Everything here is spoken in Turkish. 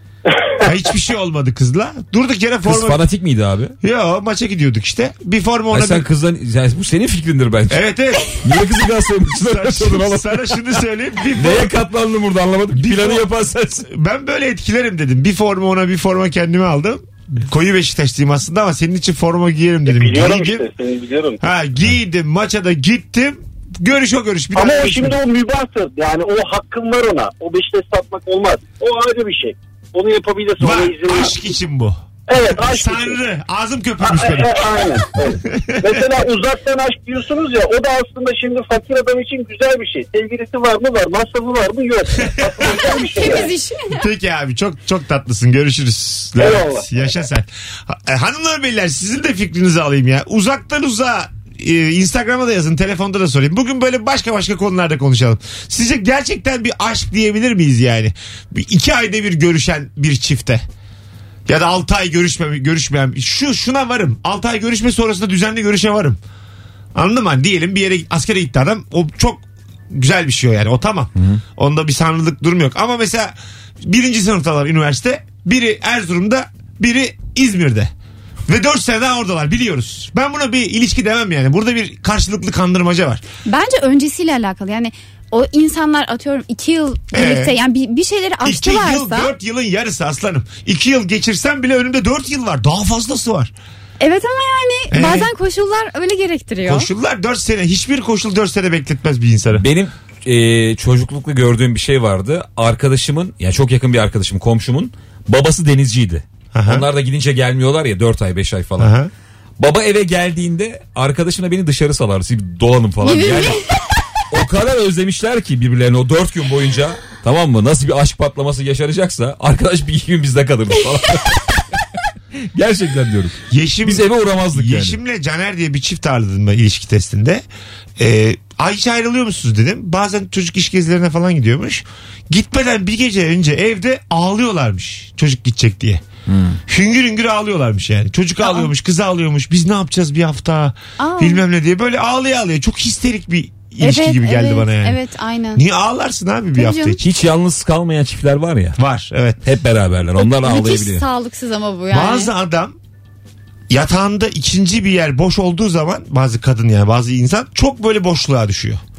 Ya hiçbir şey olmadı kızla. Durduk yere Kız forma... fanatik miydi abi? Yo maça gidiyorduk işte. Bir forma ona... Ay sen bir- kızdan yani bu senin fikrindir bence. Evet evet. Niye kızı Galatasaray'ın içine Sana, taşıdın oğlum? sana şunu söyleyeyim. Bir Neye form- katlandın burada anlamadım. Planı yapan sensin. ben böyle etkilerim dedim. Bir forma ona bir forma kendime aldım. Koyu Beşiktaşlıyım aslında ama senin için forma giyerim dedim. Biliyorum Giydim. işte seni biliyorum. Ha giydim maça da gittim. Görüş o görüş. Bir Ama daha o şimdi o mübahtır. Yani o hakkın var ona. O Beşiktaş satmak olmaz. O ayrı bir şey. Onu yapabilirsin. Ona Var, izin ver. aşk için bu. Evet aşk için. Tanrı. Ağzım köpürmüş E, benim. e, Aynen. evet. Mesela uzaktan aşk diyorsunuz ya o da aslında şimdi fakir adam için güzel bir şey. Sevgilisi var mı var, masrafı var mı yok. Aslında güzel bir şey. Temiz yani. iş. Peki abi çok çok tatlısın. Görüşürüz. Evet, Eyvallah. yaşa sen. Ha- e, hanımlar beyler sizin de fikrinizi alayım ya. Uzaktan uzağa e, Instagram'a da yazın. Telefonda da sorayım. Bugün böyle başka başka konularda konuşalım. Sizce gerçekten bir aşk diyebilir miyiz yani? Bir, iki ayda bir görüşen bir çifte. Ya da 6 ay görüşme, görüşmeyen şu şuna varım. 6 ay görüşme sonrasında düzenli görüşe varım. Anladın mı? Hani Diyelim bir yere askere gitti adam. O çok güzel bir şey o yani. O tamam. Onda bir sanrılık durum yok. Ama mesela birinci sınıftalar üniversite. Biri Erzurum'da biri İzmir'de. Ve 4 sene daha oradalar biliyoruz. Ben buna bir ilişki demem yani. Burada bir karşılıklı kandırmaca var. Bence öncesiyle alakalı. Yani o insanlar atıyorum iki yıl birlikte yani bir, bir şeyleri 2 Ee, yıl aştılarsa. 4 yılın yarısı aslanım. 2 yıl geçirsem bile önümde 4 yıl var. Daha fazlası var. Evet ama yani Ee? bazen koşullar öyle gerektiriyor. Koşullar 4 sene. Hiçbir koşul 4 sene bekletmez bir insanı. Benim e, çocuklukla gördüğüm bir şey vardı. Arkadaşımın yani çok yakın bir arkadaşım komşumun babası denizciydi. Aha. Onlar da gidince gelmiyorlar ya 4 ay 5 ay falan. Aha. Baba eve geldiğinde arkadaşımla beni dışarı salardı. Siz bir dolanın falan. Gibi Yani o kadar özlemişler ki birbirlerini o dört gün boyunca. Tamam mı? Nasıl bir aşk patlaması yaşanacaksa arkadaş bir iki gün bizde kalırdı falan. Gerçekten diyorum. Yeşim, Biz eve uğramazdık yani. Yeşim'le Caner diye bir çift ağırladım ben ilişki testinde. Ee, Ay hiç ayrılıyor musunuz dedim. Bazen çocuk iş gezilerine falan gidiyormuş. Gitmeden bir gece önce evde ağlıyorlarmış. Çocuk gidecek diye. Hmm. Hüngür hüngür ağlıyorlarmış yani. Çocuk ağlıyormuş, kız ağlıyormuş. Biz ne yapacağız bir hafta Aa. bilmem ne diye. Böyle ağlaya ağlaya çok histerik bir ilişki evet, gibi geldi evet, bana yani. Evet aynen. Niye ağlarsın abi bir Tabii hafta canım. için? Hiç yalnız kalmayan çiftler var ya. Var evet. Hep beraberler. Onlar Müthiş ağlayabiliyor. sağlıksız ama bu yani. Bazı adam yatağında ikinci bir yer boş olduğu zaman bazı kadın yani bazı insan çok böyle boşluğa düşüyor.